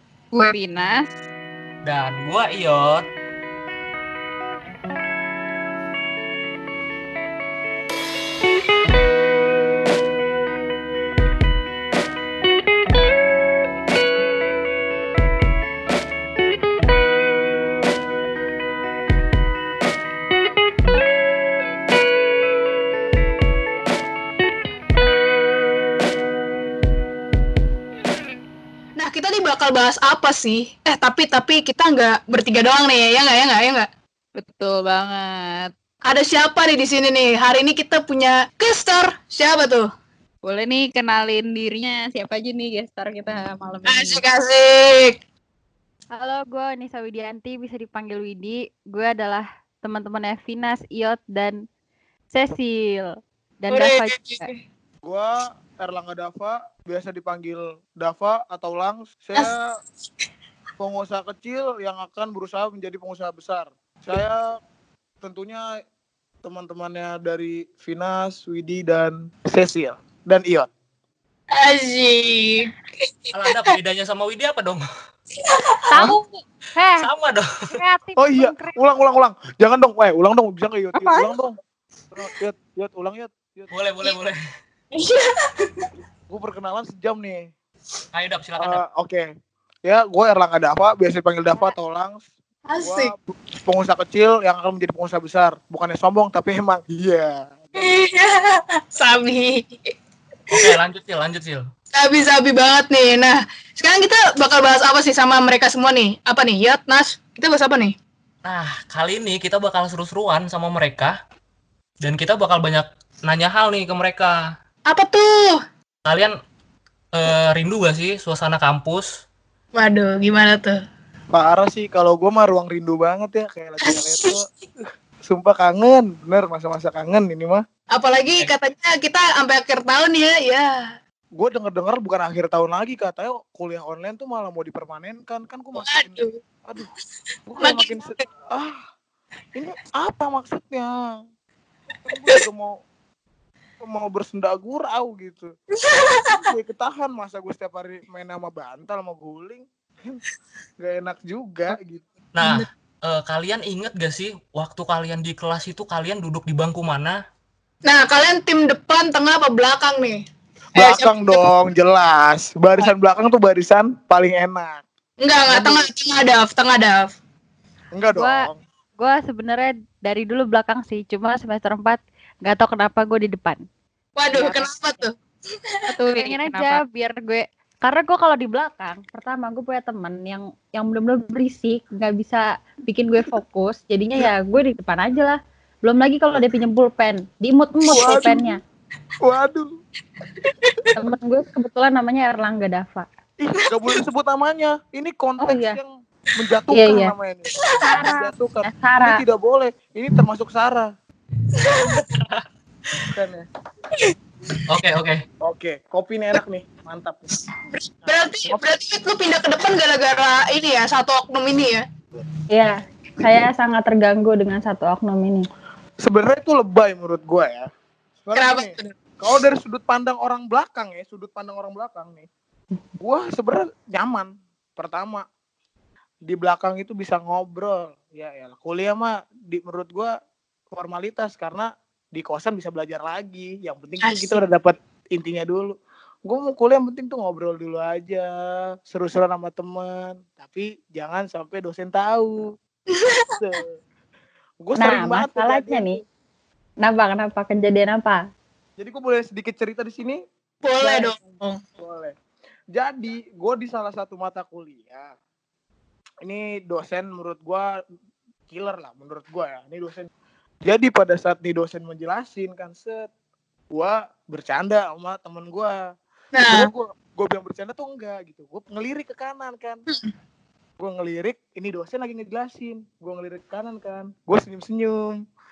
Gue Rina. Dan gua Iot. Bahas apa sih? Eh, tapi tapi kita nggak bertiga doang nih, ya nggak ya nggak ya nggak? Betul banget. Ada siapa nih di sini nih? Hari ini kita punya gestar. Siapa tuh? Boleh nih kenalin dirinya siapa aja nih gestar kita malam ini. Asik asik. Halo, gue Nisa Widianti, bisa dipanggil Widi. Gue adalah teman-teman Evinas, Iot, dan Cecil. Dan Dava juga. Gua Erlangga Dava, biasa dipanggil Dava atau Langs. Saya pengusaha kecil yang akan berusaha menjadi pengusaha besar. Saya tentunya teman-temannya dari Vinas, Widi, dan Cecil. Dan Iot. Asik. Kalau ada bedanya sama Widi apa dong? Tahu? Heh, Sama dong. kreatif. Oh iya, ulang, ulang, ulang. Jangan dong, weh, ulang dong. Bisa nggak Iot? Iot, Apaan? Ulang dong. Iot, Iot, ulang Iot. Iot. Boleh, boleh, boleh. Gue perkenalan sejam nih. Ayo Dap, silakan Dap. Oke. Ya, gue Erlangga Dava, biasa dipanggil Dava atau Langs. Asik. Gua pengusaha kecil yang akan menjadi pengusaha besar. Bukannya sombong, tapi emang iya. Sabi. Oke, lanjut Sil, lanjut Sil. Sabi-sabi banget nih. Nah, sekarang kita bakal bahas apa sih sama mereka semua nih? Apa nih? Yat, Nas, kita bahas apa nih? Nah, kali ini kita bakal seru-seruan sama mereka. Dan kita bakal banyak nanya hal nih ke mereka. Apa tuh? Kalian eh, rindu gak sih suasana kampus? Waduh, gimana tuh? Parah sih, kalau gue mah ruang rindu banget ya. Kayak lagi ngeliat tuh. Sumpah kangen, bener masa-masa kangen ini mah. Apalagi katanya kita sampai akhir tahun ya, ya. Gue denger-denger bukan akhir tahun lagi katanya kuliah online tuh malah mau dipermanenkan. Kan gue makin, Waduh. aduh, gue Makin- makin, ah, ini apa maksudnya? Kan gue juga mau mau bersenda gurau gitu. gue ketahan masa gue setiap hari main sama bantal sama guling. Gak enak juga gitu. Nah, eh, kalian inget gak sih waktu kalian di kelas itu kalian duduk di bangku mana? Nah, kalian tim depan, tengah, apa belakang nih? Eh, Belakang dong, jelas. Barisan belakang tuh barisan paling enak. Enggak, enggak, tengah, tengah Dav, tengah Dav. Enggak Gua- dong. Gue sebenarnya dari dulu belakang sih, cuma semester 4 nggak tahu kenapa gue di depan. Waduh, Ya. kenapa tuh? Tuh, Pengen kenapa? aja biar gue karena gue kalau di belakang, pertama gue punya temen yang yang benar-benar berisik, nggak bisa bikin gue fokus. Jadinya ya gue di depan aja lah. Belum lagi kalau dia pinjem pulpen, diimut-imut Waduh. pulpennya. Waduh. Temen gue kebetulan namanya Erlangga Dava. Ih, gak boleh sebut namanya. Ini konteks Oh, iya. yang menjatuhkan Iya, iya. namanya ini. Sarah. Menjatuhkan. Eh, Sarah. Ini tidak boleh. Ini termasuk Sarah. Bukan ya? Oke, oke. Oke, kopi ini enak nih. Mantap. nih. Berarti, berarti lu pindah ke depan gara-gara ini ya, satu oknum ini ya? Iya, saya sangat terganggu dengan satu oknum ini. Sebenarnya itu lebay menurut gua ya. Sebenarnya Kenapa? Kalau dari sudut pandang orang belakang ya, sudut pandang orang belakang nih. Gua sebenarnya nyaman. Pertama, di belakang itu bisa ngobrol. Ya, ya. Kuliah mah di menurut gua formalitas karena di kosan bisa belajar lagi. Yang penting Asik. kita udah dapat intinya dulu. Gue mau kuliah yang penting tuh ngobrol dulu aja, seru-seruan sama temen. Tapi jangan sampai dosen tahu. gue sering Nah, masalahnya nih, kenapa kenapa kejadian apa? jadi gue boleh sedikit cerita di sini? Boleh Boleh. dong. Boleh. Jadi, gue di salah satu mata kuliah. Ini dosen menurut gue killer lah menurut gue ya. Ini dosen. Jadi pada saat nih dosen menjelasin kan set, gue bercanda sama temen gue. Nah, gue gue bilang bercanda tuh enggak gitu. Gue ngelirik ke kanan kan. Gue ngelirik, ini dosen lagi ngejelasin. Gue ngelirik ke kanan kan. Gue senyum-senyum